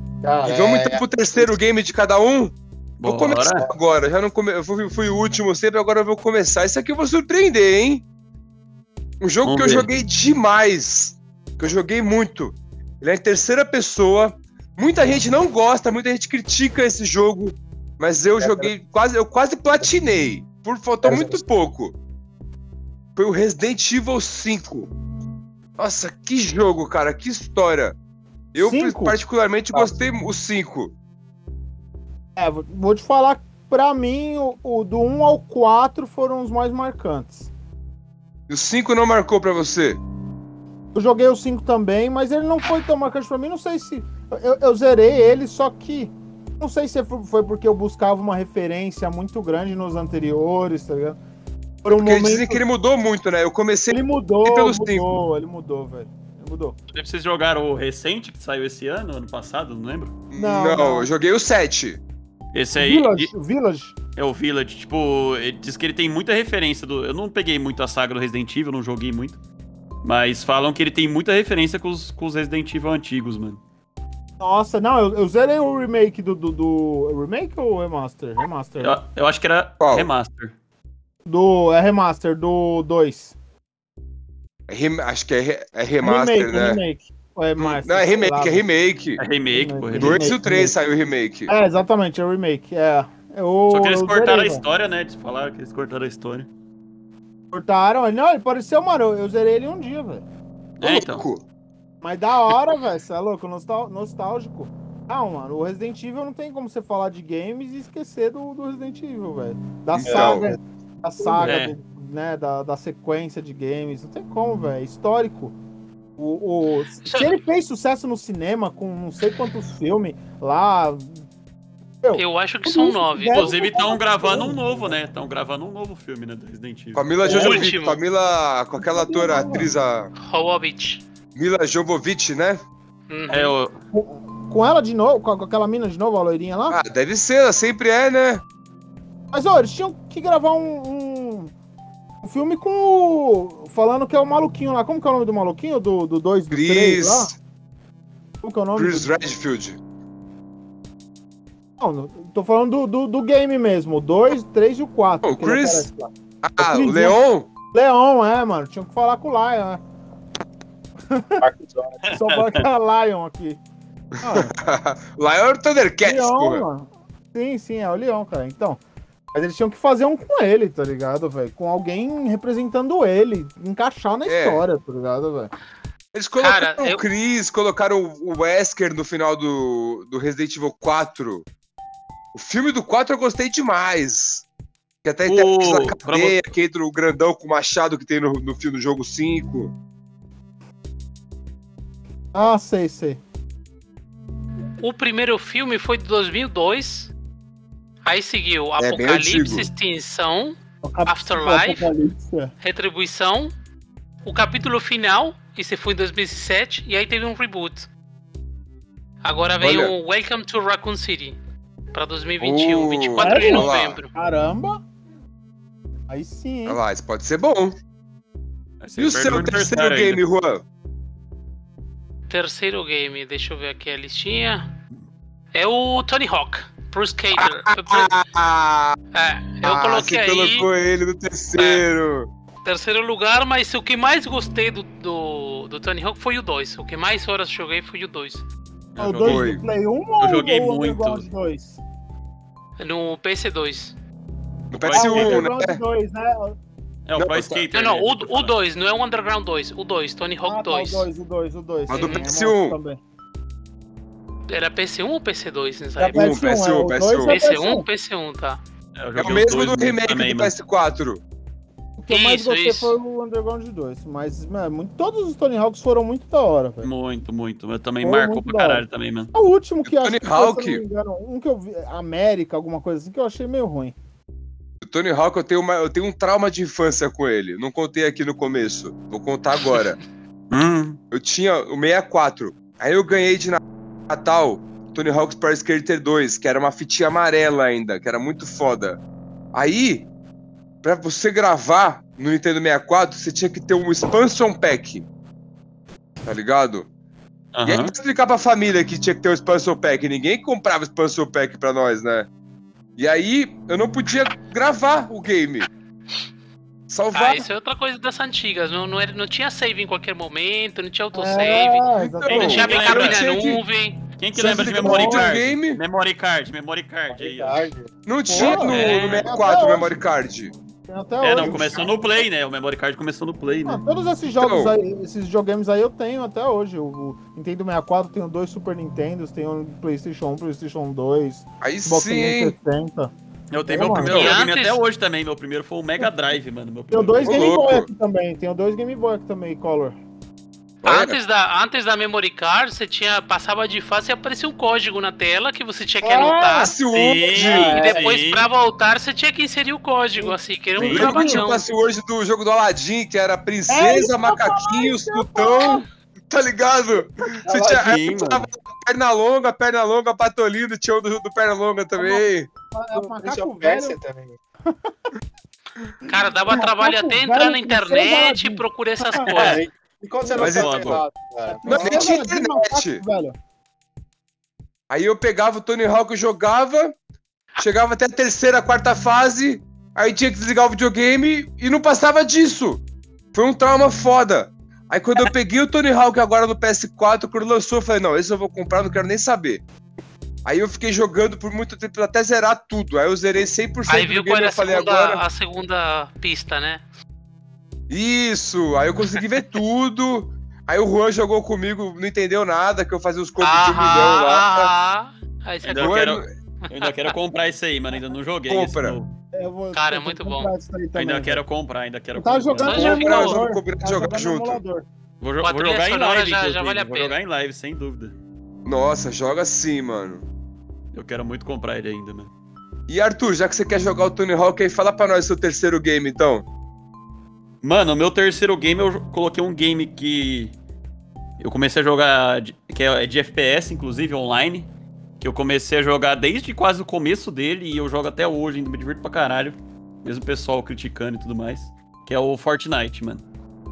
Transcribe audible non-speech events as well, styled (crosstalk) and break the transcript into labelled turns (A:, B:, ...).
A: Cara,
B: E vamos
A: é-
B: então pro terceiro game de cada um? Vou começar
C: Bora.
B: agora. Já não come... Eu fui, fui o último sempre, agora eu vou começar. Isso aqui eu vou surpreender, hein? Um jogo
C: Vamos
B: que
C: ver.
B: eu joguei demais. Que eu joguei muito. Ele é em terceira pessoa. Muita gente não gosta, muita gente critica esse jogo. Mas eu
A: É,
B: joguei quase. Eu quase platinei. Por faltou
A: Pera,
B: muito pouco. Foi o Resident Evil 5. Nossa, que jogo, cara. Que história. Eu,
D: Cinco?
B: particularmente,
A: Ah.
B: gostei o 5.
D: É, vou- vou te falar, pra mim, o, o do 1 ao 4 foram os mais marcantes.
B: E o 5 não marcou pra você?
D: Eu joguei o 5 também, mas ele não foi tão marcante pra mim. Não sei se. Eu, eu zerei ele, só que. Não sei se fo- foi porque eu buscava uma referência muito grande nos anteriores, tá ligado? Por um
B: Porque dizem
D: momento.
B: que ele mudou muito, né? Eu comecei.
D: Ele mudou,
B: e pelo
D: mudou,
B: cinco.
D: ele mudou, velho. Ele mudou.
C: Deve vocês jogaram o recente que saiu esse ano, ano passado, não lembro.
B: Não,
D: não.
B: eu joguei o 7.
C: Esse aí
D: Village, Village.
C: é o Village. Tipo, ele diz que ele tem muita referência do. Eu não peguei muito a saga do Resident Evil, não joguei muito. Mas falam que ele tem muita referência com os, com os Resident Evil antigos, mano.
D: Nossa, não, eu, eu zerei o remake do, do, do- Remake ou remaster? Remaster.
C: Eu, eu acho que era
B: Qual?
C: remaster.
D: Do, é remaster do 2.
B: É rem- Acho que é, re- é remaster,
D: remake,
B: né?
D: remake. Ou é master,
B: Não, é
D: sei lá.
B: remake, é remake.
C: É remake, pô.
D: O
B: O
C: remake.
B: 2 e o 3 saiu o remake.
D: É, exatamente, é remake. É. Eu,
C: Só que eles
D: eu
C: cortaram a
D: zerei, mano.
C: história, né? Eles falaram que eles cortaram a história.
D: Cortaram, ele- não, ele pareceu, mano, eu, eu zerei ele um dia, velho.
C: É, então.
B: Louco.
D: Mas da hora, velho, você é louco, nostal- nostálgico. Ah, mano, o Resident Evil não tem como você falar de games e esquecer do, do Resident Evil, velho. Da
B: Então.
D: saga, da saga,
C: É.
D: do- né, da, da sequência de games, não tem como, velho, é histórico. O, o- se ele fez sucesso no cinema com não sei quantos filmes lá,
E: Eu acho que são nove.
D: É,
C: Inclusive, estão
D: não-
C: gravando um novo, né? Estão gravando um novo filme, né? Do Resident Evil.
B: Com a Mila
E: O
B: Jovovic,
E: último.
B: com a Mila, com aquela atora, atriz, a
E: Hobbit.
B: Mila Jovovic, né?
E: Uhum.
C: É, o,
D: com ela de novo, com a- com aquela mina de novo, a loirinha lá.
B: Ah, deve ser, ela sempre é, né?
D: Mas, ó, eles tinham que gravar um, um, um filme com o... Falando que é o maluquinho lá. Como que é o nome do maluquinho? Do 2, do 3 do três
B: Chris,
D: lá? Como que é o nome?
B: Chris
D: do... É
B: Redfield.
D: Não, não, tô falando do, do, do game mesmo. O 2, 3 e o 4.
B: Oh, Chris? Ah,
D: né?
B: o Leon? (laughs)
D: Leon, é, mano. Tinha que falar com o Lion, né?
A: Marcos Zona.
B: (laughs)
D: Só marca Lion aqui. Mano,
B: Lion é o Thundercats,
D: Leon,
B: porra.
D: mano. Sim, sim, é o Leon, cara. Então... Mas eles tinham que fazer um com ele, tá ligado, velho? Com alguém representando ele. Encaixar na
B: É.
D: história, tá ligado, velho?
B: Eles colocaram
E: Cara,
B: o
E: eu-
B: Chris, colocaram o Wesker no final do, do Resident Evil 4. O filme do 4 eu gostei demais. Que até tem
C: O-
B: aquela
C: pra
B: cadeia que entra o grandão com o machado que tem no, no filme do jogo 5.
D: Ah, sei, sei.
E: O primeiro filme foi de 2002. Aí seguiu
B: É, bem
E: Apocalipse,
B: antigo.
E: Extinção, Afterlife.
D: Afterlife.
E: Retribuição. O capítulo final, esse foi em 2007. E aí teve um reboot. Agora vem
B: Olha.
E: o Welcome to Raccoon City. Pra 2021,
B: Uh,
E: 24 de
D: olha
B: lá.
E: novembro.
D: Caramba! Aí sim, hein?
B: Olha lá, isso Ah, pode ser bom.
C: vai ser
B: E o seu
C: perto do
B: terceiro
C: aniversário ainda.
B: game, Juan?
E: Terceiro game, deixa eu ver aqui a listinha. É o Tony Hawk, Pro Skater. Foi pro-
B: Ah,
E: É, eu
B: você
E: coloquei aí
B: colocou ele no terceiro.
E: terceiro lugar, mas o que mais gostei do, do, do Tony Hawk foi o 2. O que mais horas joguei foi o 2.
C: Eu
D: É
C: joguei.
D: o 2
B: joguei.
D: do Play 1 ou
C: joguei
D: ou o
C: muito.
D: Underground 2?
E: No PC2.
B: Não
C: Mas
B: parece
D: ah, o
B: um, né?
D: Underground 2, né?
C: É
B: Não,
C: o Pro
B: tá.
E: Não,
C: Skater.
E: não,
C: né,
E: o
C: deixa eu
E: 2,
C: falar.
E: não é o Underground 2, o 2, Tony
D: Ah, tá,
E: Hawk 2.
D: o 2, o 2. O dois,
B: Mas
E: do
D: sim, é
B: PS1.
D: monstro também.
E: Era PC1 ou PC2
C: Tá,
E: nessa
D: É
E: época?
B: PS1,
D: PS1, é, o
B: PS1.
D: dois é
E: PC1, PC1, tá.
C: É, eu
B: É
C: joguei
B: o
C: os
B: mesmo
C: dois
B: do
C: muito
B: remake
C: também, né?
B: do
C: mano.
B: PS4.
D: O que eu mais
E: Isso,
D: gostei
E: isso.
D: foi o Underground 2. Mas, mano, muito- todos os Tony Hawks foram muito da hora, velho.
C: Muito, muito. Eu também
D: Pô,
C: marcou
D: muito
C: pra
D: da hora.
C: caralho também, mano.
D: O último que
B: E
D: acho
B: Tony
D: que foi, se eu não
B: Hawk?
D: me engano, um que eu vi, América, alguma coisa assim, que eu achei meio ruim.
B: O Tony Hawk, eu tenho, uma- eu tenho um trauma de infância com ele. Não contei aqui no começo. Vou contar agora.
C: Hum,
B: eu tinha o 64. Aí eu ganhei de Natal Tony Hawk's Pro Skater 2, que era uma fitinha amarela ainda, que era muito foda. Aí, pra você gravar no Nintendo 64, você tinha que ter um expansion pack. Tá ligado? E aí
C: aham.
B: pra explicar pra família que tinha que ter o expansion pack. Ninguém comprava expansion pack pra nós, né? E aí, eu não podia gravar o game. Salvar.
E: Ah, isso é outra coisa das antigas. Não, não, era, não tinha save em qualquer momento, não
D: Ah.
E: tinha autosave.
D: É,
B: Então,
E: não
D: exatamente.
E: tinha
C: eu
E: backup
C: lembro,
E: na
B: tinha que-
E: nuvem.
C: Quem um que
B: Você
C: lembra de
B: desliga
C: memory
B: o
C: card?
B: videogame?
C: Memory card, memory card. é Aí, ó.
A: Verdade.
B: Não tinha no,
E: é.
B: no 64 o memory card.
D: Tem até
C: É, não,
D: hoje.
C: começou no Play, né? O memory card começou no Play, né?
D: Ah, todos esses jogos
B: Então-
D: aí, esses videogames aí eu tenho até hoje. O, o Nintendo 64, tenho dois Super Nintendos, tenho um PlayStation 1, PlayStation 2,
B: Aí
D: Xbox
B: sim.
D: 360.
C: Eu tenho
D: É,
C: meu
D: mano.
C: primeiro
E: E
C: videogame
E: antes-
C: até hoje também. Meu primeiro foi o Mega Drive, mano. Meu
D: Tenho
C: primeiro.
D: dois
B: Ô,
D: Game Boy
B: louco.
D: aqui também, tenho dois Game Boy aqui também, Color.
B: Olha,
E: Antes da, antes da memory card, você tinha, passava de fase e aparecia um código na tela que você tinha que
D: Ah,
E: anotar.
B: Password.
C: Sim.
E: E depois,
C: É, sim.
E: pra voltar, você tinha que inserir o código, assim, que era um
C: Sim.
B: Lembra que tinha o
E: trabalhão.
B: password do jogo do Aladdin, que era
D: É isso
B: princesa, macaquinho, sultão, Tá ligado? Você tinha,
C: Aladdin,
B: aí tava perna longa, perna longa, patolino, tinha um do, do perna longa também.
D: É um macaco
A: Prince
D: velho.
A: of Persia também.
E: Cara, dava
B: Ah,
D: Macaco
B: tá
E: trabalho até entrar na
D: velho com
E: internet e
D: cesardim.
B: (laughs)
E: procurar essas coisas.
A: É, enquanto você não
B: Mas
A: sabe
C: então-
A: errado, cara.
B: Não, nem tinha
D: Cesardim,
B: internet.
D: macaco velho.
B: Aí eu pegava o Tony Hawk, jogava, chegava até a terceira, quarta fase, aí tinha que desligar o videogame e não passava disso. Foi um trauma foda. Aí quando eu peguei o Tony Hawk agora no PS4, quando lançou, eu falei, não, esse eu vou comprar, não quero nem saber. Aí eu fiquei jogando por muito tempo até zerar tudo. Aí eu zerei 100%
E: Aí
B: do
E: viu
B: game,
E: qual era
B: eu
E: a
B: falei
E: segunda,
B: agora.
E: a segunda pista, né?
B: Isso! Aí eu consegui ver tudo. Aí o Juan jogou comigo, não entendeu nada, que eu fazia os combos de um milhão lá.
E: Ah, ah, ah. Aí você
C: Ainda
B: Juan,
C: quero- Eu ainda quero comprar esse aí, mano. Ainda não joguei.
B: Compra.
C: Esse novo.
D: Eu vou-
E: Cara, é
D: eu vou
E: muito
D: comprar isso aí
C: Eu ainda
D: também,
C: quero comprar, ainda quero
D: Eu tava
C: comprar.
D: jogando
E: Só
D: no
E: jogar,
D: emulador,
B: vamos combinar
C: Tá
B: de
D: tava
B: jogar
D: jogando no
B: junto.
D: emulador.
C: Vou, jo-
E: Com a
C: vou
E: trilha
C: jogar em
E: sonora
C: live,
E: já- já
C: inclusive.
E: vale a
C: vou
E: pena.
C: jogar em live, sem dúvida.
B: Nossa, joga sim, mano.
C: Eu quero muito comprar ele ainda, mano.
B: E Arthur, já que você quer jogar o Tony Hawk aí, fala pra nós seu terceiro game, então.
C: Mano, o meu terceiro game, eu jo- coloquei um game que eu comecei a jogar, de- que é é de FPS, inclusive, online. Que eu comecei a jogar desde quase o começo dele e eu jogo até hoje, ainda me divirto pra caralho. Mesmo o pessoal criticando e tudo mais. Que é o Fortnite, mano.